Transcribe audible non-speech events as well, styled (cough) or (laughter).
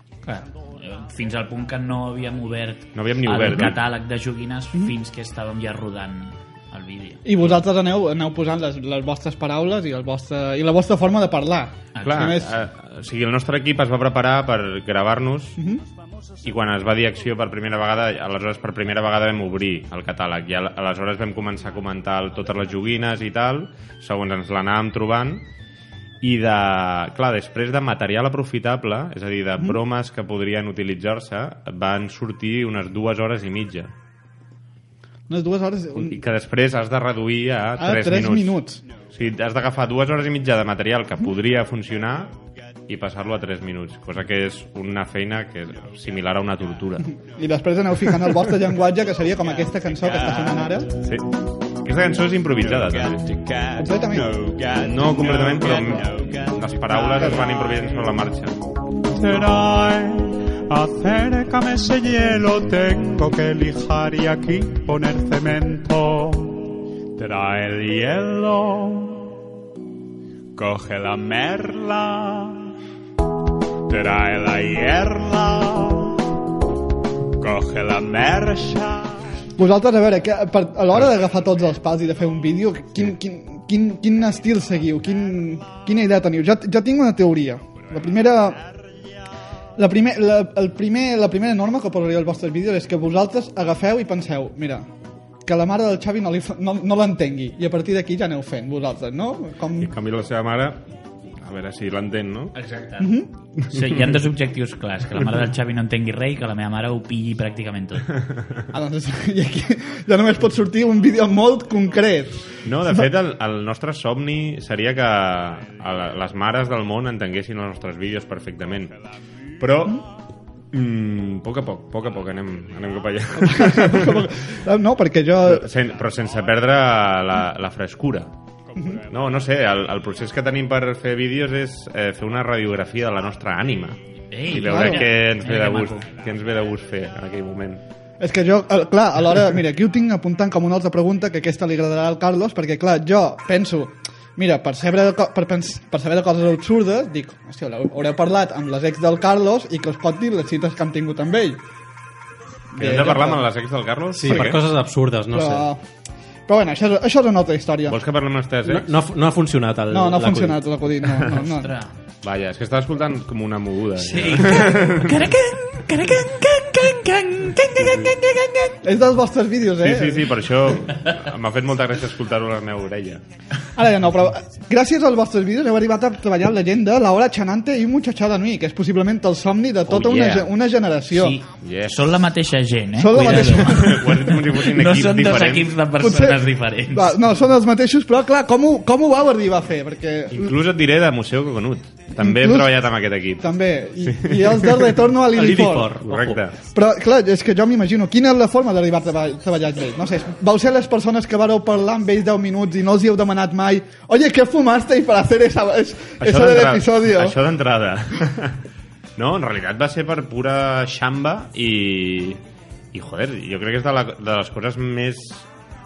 Clar, eh, fins al punt que no havíem obert, No havíem ni el obert, no? Mm-hmm. catàleg de joguines fins que estàvem ja rodant el vídeo. I vosaltres aneu, aneu posant les, les vostres paraules i, el vostre, i la vostra forma de parlar. Clar, Només- eh, o sigui, el nostre equip es va preparar per gravar-nos i quan es va dir acció per primera vegada, aleshores per primera vegada vam obrir el catàleg i al- aleshores vam començar a comentar el- totes les joguines i tal, segons ens l'anàvem trobant i de, clar, després de material aprofitable, és a dir, de bromes que podrien utilitzar-se, van sortir unes dues hores i mitja. Unes dues hores... Un, I que després has de reduir a, a tres, Mm. Ah, tres minuts. minuts. O sigui, has d'agafar dues hores i mitja de material que podria funcionar i passar-lo a 3 minuts, cosa que és una feina que és similar a una (laughs) tortura. I després aneu ficant el vostre llenguatge, que seria com aquesta cançó que està sonant ara. Sí. Aquesta cançó és improvisada, també. Completament. No completament, però mm, les paraules es van improvisant sobre la marxa. Será acércame ese hielo, tengo que lijar y aquí poner cemento. Trae el hielo, coge la merla, trae la hierla, coge la mercha. Vosaltres, a veure, que, per, a l'hora d'agafar tots els pals i de fer un vídeo, quin, quin, quin, quin estil seguiu? Quin, quina idea teniu? Jo, jo tinc una teoria. La primera... La, primer, la, el primer, la primera norma que posaria als vostres vídeos és que vosaltres agafeu i penseu, mira, que la mare del Xavi no li fa- no, no l'entengui i a partir d'aquí ja aneu fent vosaltres, no? Com... I en canvi la seva mare, a veure si l'entén, no? Exacte. Mm-hmm. Sí, hi ha dos objectius clars, que la mare del Xavi no entengui res i que la meva mare ho pilli pràcticament tot. Ah, doncs, (laughs) i aquí ja només pot sortir un vídeo molt concret. (laughs) No, de fet, el, el nostre somni seria que a la- les mares del món entenguessin els nostres vídeos perfectament. Però, mm, a poc a poc, a poc a poc anem, anem cap allà. (laughs) No, perquè jo... Sen, però sense perdre la, la frescura. No, no sé, el, el procés que tenim per fer vídeos és eh, fer una radiografia de la nostra ànima (laughs) Ei, i veure claro. què ens ve Mira de que gust, maco. què ens ve de gust fer en aquell moment. És que jo, eh, clar, a l'hora... Mira, aquí ho tinc apuntant com una altra pregunta que aquesta li agradarà al Carlos, perquè, clar, jo penso... Mira, per saber de, co- per, pens- per saber de coses absurdes, dic, hòstia, haureu- haureu parlat amb les ex del Carlos i que us pot dir les cites que han tingut amb ell. doncs Que hem de parlar amb les ex del Carlos? Sí, per què? coses absurdes, no però... sé. Però bueno, això, és- això és una altra història. Vols que parlem amb les teves No, ex? no, ha- no ha funcionat el, No, no ha l'acudit. funcionat l'acudit, no, no, no. Ostres. Vaja, és que estava escoltant com una moguda. Sí. És dels vostres vídeos, Sí, eh? sí, sí, per això m'ha fet molta gràcia escoltar-ho a la meva (laughs) orella. Ara ja no, però eh, gràcies als vostres vídeos heu arribat a treballar la gent de La Hora Chanante i Muchachada Nui, que és possiblement el somni de tota Oh, una, yeah. ge- una generació. Sí, Yes. són la mateixa gent, eh? Són la Cuidado. mateixa- Ho has dit com si fossin No equips són dos diferents. equips de persones diferents. Va, no, són els mateixos, però clar, com ho, com ho vau arribar a fer? Perquè Inclús et diré de Museu Coconut. També Inclús- he treballat amb aquest equip. També. I, i els de retorno (laughs) a l'Ilifort. Lilliput. Correcte. Però, clar, és que jo m'imagino quina és la forma d'arribar a treball- treballar amb ells. No sé, vau ser les persones que vareu parlar amb ells 10 minuts i no els hi heu demanat mai oye, ¿qué fumaste para hacer esa, es, eso del d'entrada- episodio? Això d'entrada. (laughs) no, en realitat va ser per pura xamba i... I, joder, jo crec que és de, la, de les coses més...